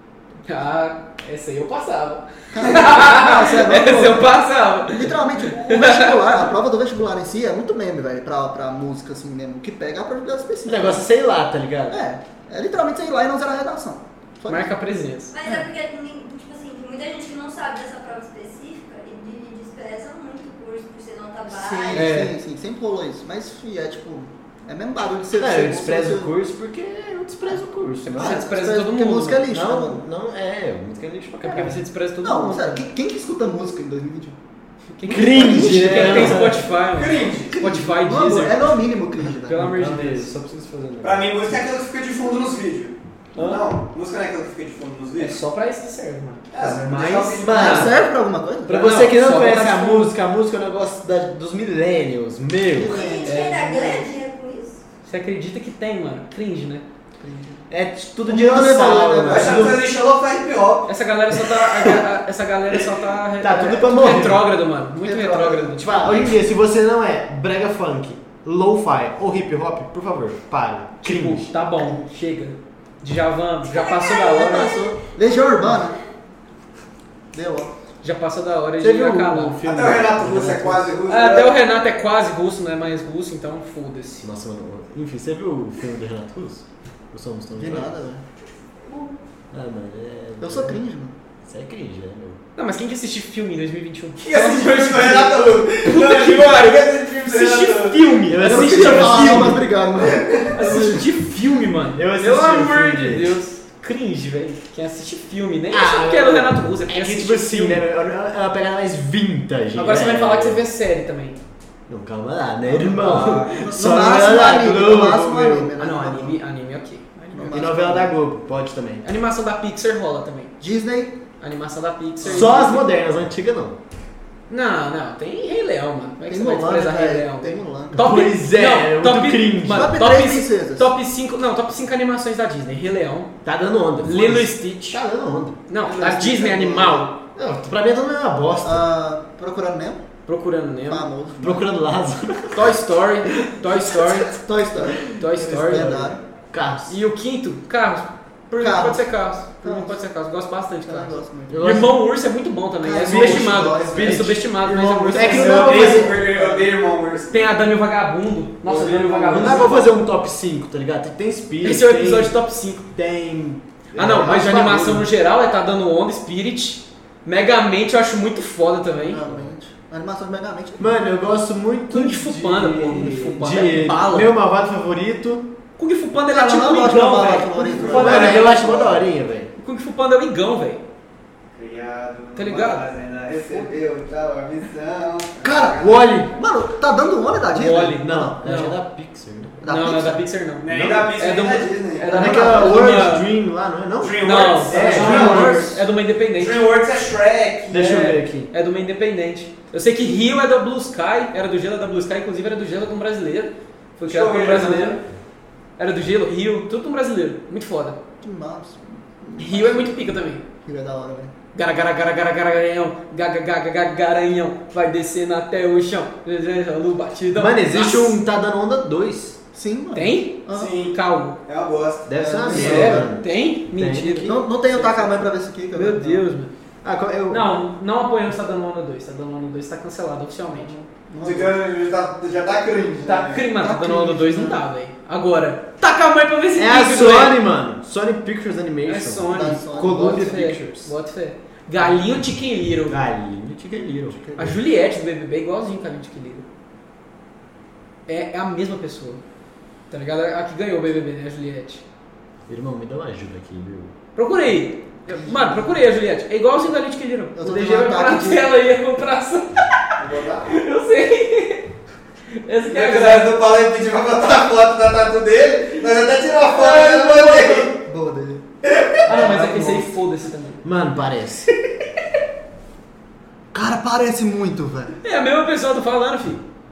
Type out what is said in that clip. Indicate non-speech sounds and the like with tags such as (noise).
Ah, essa aí eu passava. (laughs) Não, você é louco. essa eu passava. Literalmente, o vestibular, a prova do vestibular em si é muito meme, velho, pra, pra música assim mesmo. O que pega é a probabilidade Esse Um específica. negócio, sei lá, tá ligado? É, é literalmente você ir lá e não zerar a redação. Só isso. Marca a presença. Mas é porque, nin- tipo assim, tem muita gente que não sabe dessa prova específica e de- despreza muito o curso por ser nota baixa. Sim, É. sim, sim, sempre rolou isso. Mas, fi, é tipo, é mesmo barulho de você. É, você- eu desprezo é você- o curso porque eu desprezo o curso. Você Mas... Ah, né? despreza todo porque mundo. música é lixo, né, Não, mano? não, é, música é lixo pra É porque caralho. você despreza todo Não, mundo. sério, quem, quem que escuta música em 2021? Quem Quem Cringe, né? tem Spotify, mano? Cringe. Spotify, Não, amor, é Deezer. no mínimo cringe, velho. Pelo amor de Não, Deus. Só preciso fazer um Pra negócio. mim, música é aquilo que fica de fundo nos vídeos. Não, música não é aquilo que fica de fundo nos É vídeos. só pra isso que serve, mano. É, Mas, Mas mano, serve pra alguma coisa? pra Ah, Não, você que não só conhece pra- a música, a música é um negócio da- dos millennials, meu. Tem gente que ainda ganha dinheiro com isso. Você acredita que tem, mano? Cringe, né? É t- tudo O dinossauro, mundo Eu achava que mano. fazer xalô faz hip hop. Essa galera só tá. a ga- a- essa galera só tá. Tá tudo é, pra morrer. Retrógrado, mano. Muito Retrógrado. retrógrado. Tipo, ah, hoje em dia, se você não é brega funk, lo-fi ou hip hop, por favor, para. Tipo, Cringe. É, tá bom, chega. Djavan, já passou da Já hora. passou. Legião Urbana. Deu, ó. Já passou da hora de Você viu acabar. o filme? Até o Renato Russo é quase russo. Ah, Até o Renato é quase russo, não é mais russo, então foda-se. Nossa, mano. Enfim, você viu o filme do Renato Russo? O Somos Tão De Jovens? nada, velho. Ah, mano, é... Eu sou cringe, mano. Você é cringe, né, meu? Não, mas quem que assiste filme em 2021? Que assistiu o filme do Renato Russo? Não, de boa, que assistiu o filme do Assistir Renato Russo? filme! Eu Eu não Assistir assisti queria falar, filme! mas obrigado, mano. Assistir filme, mano! Eu assisti Pelo amor filme. de Deus! Cringe, velho. Quem assiste filme, nem Ah, acha que é do eu- Renato Russo, é porque É que, assiste tipo assim, filme. né, meu? É uma pegada mais vintage. Agora você né? vai falar que você vê série também. Não, calma lá, né, irmão? No máximo novela da anime, no Globo, máximo meu. anime, Ah, né? não, anime, anime ok. Anime, ok. E novela da Globo, pode também. Animação da Pixar rola também. Disney, Animação da Pixar. Só as modernas, antigas não. Não, não, tem Rei Leão, mano. Como é que Tem você vai Mulan, desprezar né, Rei velho? Leão? Tem velho? Mulan, cara. Pois é, muito cringe. Mano, Top top, três princesas. top 5, não, top 5 animações da Disney. Rei Leão, Tá dando onda. Lilo e foda-se. Stitch. Tá dando onda. Não, Lilo da e Stitch Disney é Animal. Não, pra mim não é uma bosta. ah, Procurando Nemo, Procurando Nemo. famoso. Procurando Lázaro. (laughs) Toy Story, Toy Story, Toy Story. Toy Story. Lendário. Carros. E o quinto, Carros. Por mim Carros. pode ser Carros. Por mim Carros. pode ser Carros. Gosto bastante de Eu Carros. gosto muito. Eu gosto- Irmão Urso é muito bom também. Cara, é Irmão Urso subestimado. dói, é Spirit. subestimado, mas é Irmão muito Urso É que bom. não dá Eu pra fazer. odeio- eu odeio irmão Urso. Tem a Dami e o Vagabundo. Nossa, a Dami e o Não Vagabundo. dá pra fazer um top 5, tá ligado? Tem- Tem Spirit. Esse é o tem- episódio top 5. Tem. Ah não, mas de de animação no geral é tá dando onda, Spirit. Megamente eu acho muito foda também. Megamente. A animação de Megamente. Mano, eu gosto muito Kung de... Fu Panda, pô, Kung Fu Panda de é bala. Meu malvado favorito. Kung Fu Panda ele é Não, tipo não, um não, não, igão, não, velho. não, Kung não, Fu não, Panda não, Mano, é eu acho mó daorinha, velho. Kung Fu Panda é um igão, velho. Criado. Tá ligado? mas ainda Recebeu tal a missão. Cara, Wally. Mano, tá dando o homem da Disney? Wall-E. Não, Não. acho que é da Pixar. né? Da não, não é Pixar? da Pixar não. Nem da Disney, É do- nem da Disney. é É da- Naquela Não, World não. Dream lá, não é? Não? DreamWorks. Não, é, é DreamWorks. é de uma independente. DreamWorks é Shrek. Deixa eu É, ver aqui. É de uma independente. Eu sei que Rio é da Blue Sky, era do gelo da Blue Sky, inclusive era do gelo de um brasileiro. Foi Deixa criado eu por um ver, brasileiro. né? Era do gelo, Rio, tudo um brasileiro. Muito foda. Que massa. Rio é muito pica também. Rio é da hora, velho. Gara, gara, gara, gara, gara, garanhão. Gaga, gaga, gaga, garanhão. Vai descendo até o chão. Lu batidão. Mano, existe Então, Nossa. um Tá Dando Onda 2. Sim, mano. Tem? Aham. Sim. Calma. É uma bosta. Deve ser uma Não, merda. mano. Tem? Mentira. Então, Não, não tem o Takamai pra ver isso aqui, cara. Meu Deus, mano. Ah, qual- eu... Não, não apoiamos Tá Dando Onda 2. Tá Dando Onda 2 tá cancelado oficialmente. Não. Você já tá- Já tá cringe. Tá né? crime, mano. Tá Tá Dando Onda cringe, 2 não né? dá, velho. Agora, taca a mãe pra ver se É a pica, Sony, velho. mano. Sony Pictures Animation. É Sony. Da Sony. Columbia Bota fé, Pictures. Bota fé. Galinho Chicken Little. Galinho Chicken Little. A Juliette do BBB é igualzinho Galinho Chicken Little. É, é a mesma pessoa. Tá ligado? A que ganhou o BBB, né? A Juliette. Irmão, me dá uma ajuda aqui, viu? Procurei. Mano, procurei a Juliette. É igualzinho Galinho Chicken Little. Eu tô O tendo DG um vai parar a ataque de- tela e ia comprar essa. Vou botar. (laughs) Eu sei. Essa que é a graça. Apesar do Paulo ele pedir pra botar a foto da tatu dele, nós até tiramos a foto e eu mandei. Boa dele. Ah, não, mas é que esse aí foda-se também. Mano, (laughs) parece. Cara, parece muito, velho. É a mesma pessoa, tô falando, filho.